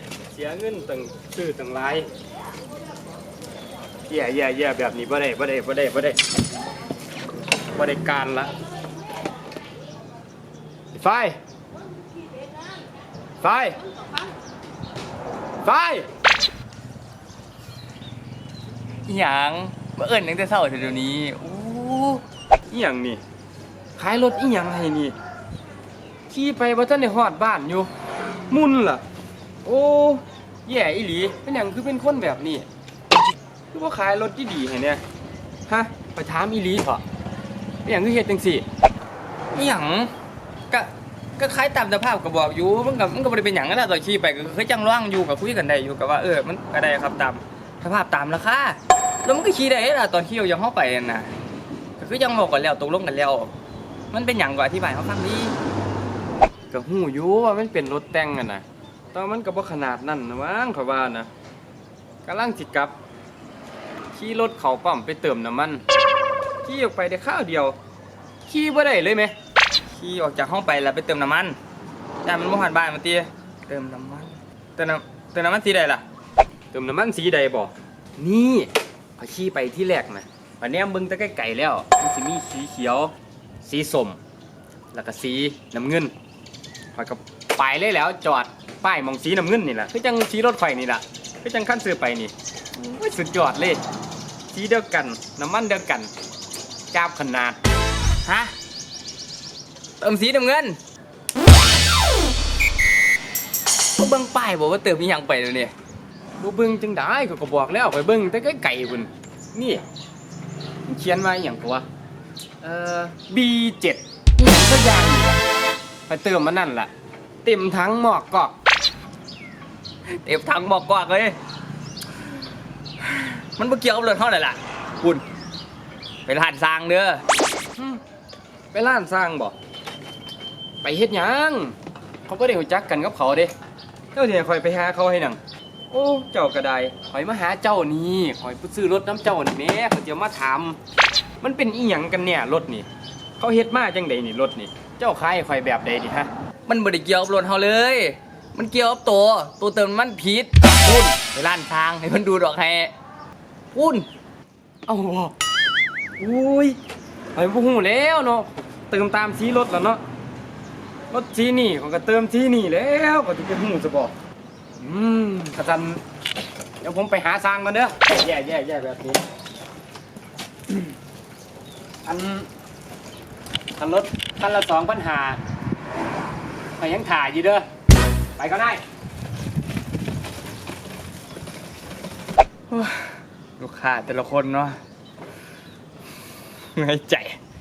สียเงินตั้งซื้อตั้งหลายแย่แย่แย่แบบนี้บ่ได้บ่ได้บ่ได้บ่ได้บ่ได้การละไฟ ไฟ ไฟอีหยังมาเอิ้นตั้งแต่เช้าถึงเดี๋ยวนี้อู้อีหยังนี่ขายรถอีหยังให้นี่ขี่ไปบ่ทันได้ฮอดบ้านอยู่ มุนล่ะ โอ้แย่อีหลีเป็นหยังคือเป็นคนแบบนี้ คือบ่ขายรถดีๆให้เนี่ยฮะไปถามอีหลีเถอะเป็นหยังคือเฮ็ดจังซี่อีหยังก็ก็คล้ายตามสภาพก็บอกอยู่มันก็มันก็บ่ได้เป็นหยังนั่นแหละตอนขี่ไปก็คือจังร่างอยู่กับคุยกันได้อยู่กับว่าเออมันก็ได้ครับตามสภาพตามราคาแล้วมันก็ขี่ได้ล่ะตอนขี่ยังเข้าไปนั่นน่ะก็คือยังบอกกันแล้วตกลงกันแล้ว มันเป็นหยังก็อธิบายเขาฟังดีก็ฮู้อยู่ว่ามันเป็นรถแต่งอะนะ แต่ว่ามันก็บ่ขนาดนั้นนะมั้งข้อยว่านะกำลังสิกลับ ขี่รถเข้าปั๊มไปเติมน้ำมัน ขี่ออกไปได้ข้าวเดียว ขี่บ่ได้เลยไหมขี่ออกจากห้องไปแล้วไปเติมน้ำมันแต่มันบ่หันบ้านมาตีเติมน้ำมัน เติมน้ำเติมน้ำมันสีใดล่ะ เติมน้ำมันสีใดบ่นี่พอขี่ไปที่แรกนะวันนี้เบิ่งแต่ไกลๆแล้วมันสิมีสีเขียว สีส้มแล้วก็สีน้ำเงินพอยก็ไปเลยแล้วจอด ป้ายหมองสีน้ำเงินนี่แหละคือจังสีรถไฟนี่แหละคือจังขั้นซื้อไปนี่โอ้ยสุดยอดเลยสีเดียวกัน น้ำมันเดียวกันจ้าบขนาดฮะเติมสีน้ำเงินก็เบิ่งป้ายบอกว่าเติมมีหยังไปแล้วเนี่ยบ่เบิ่งจังได้ก็ก็บอกแล้วไปเบิ่งแต่ไกลๆพุ่นนี่มันเขียนมาอหย่างกว่าเอ่อ B7 อหย่างสักอย่างนี่ล่ะไปเติมมานั่นล่ะ เต็มทั้งหมอกกอก เต็มถังบอกกวากเลยมันบ่เกี่ยวกับเรื่องเท่าไหร่ล่ะคุณไปร้านสร้างเด้ออืมไปร้านสร้างบ่ไปเฮ็ดหยังเขาก็ได้รู้จักกันกับเขาเด้เจ้าสิให้ข่อยไปหาเขาให้หนังโอ้เจ้าก็ได้ข่อยมาหาเจ้านี่ข่อยไปซื้อรถน้ำเจ้านี่แหม่เขาจะมาถามมันเป็นอีหยังกันเนี่ยรถนี่ เขาเฮ็ดมาจังไดนี่รถนี่ เจ้าขายให้ข่อยแบบใดดิฮะมันบ่ได้เกี่ยวกับรถเฮาเลย มันเกี่ยวกับตัว ตัวเติมมันผิดคุณไปร้านทางให้มันดูดอกให้คุณเอาบ่อุ้ยข่อยบ่ฮู้แล้วเนาะเติมตามสีรถแล้วเนาะรถสีนี่ขาก็เติมสีนี่แล้วก็สิไปฮู้ซะบ่อืมกระทันเดี๋ยวผมไปหาสร้างก่อนเด้อแย่แย่แย่แบบนี้อันอันรถคันละสองปัญหาไปยังถ่ายอยู่เด้อ ไปก็ได้ลูกค้าแต่ละคนเนาะเหนื่อยใจ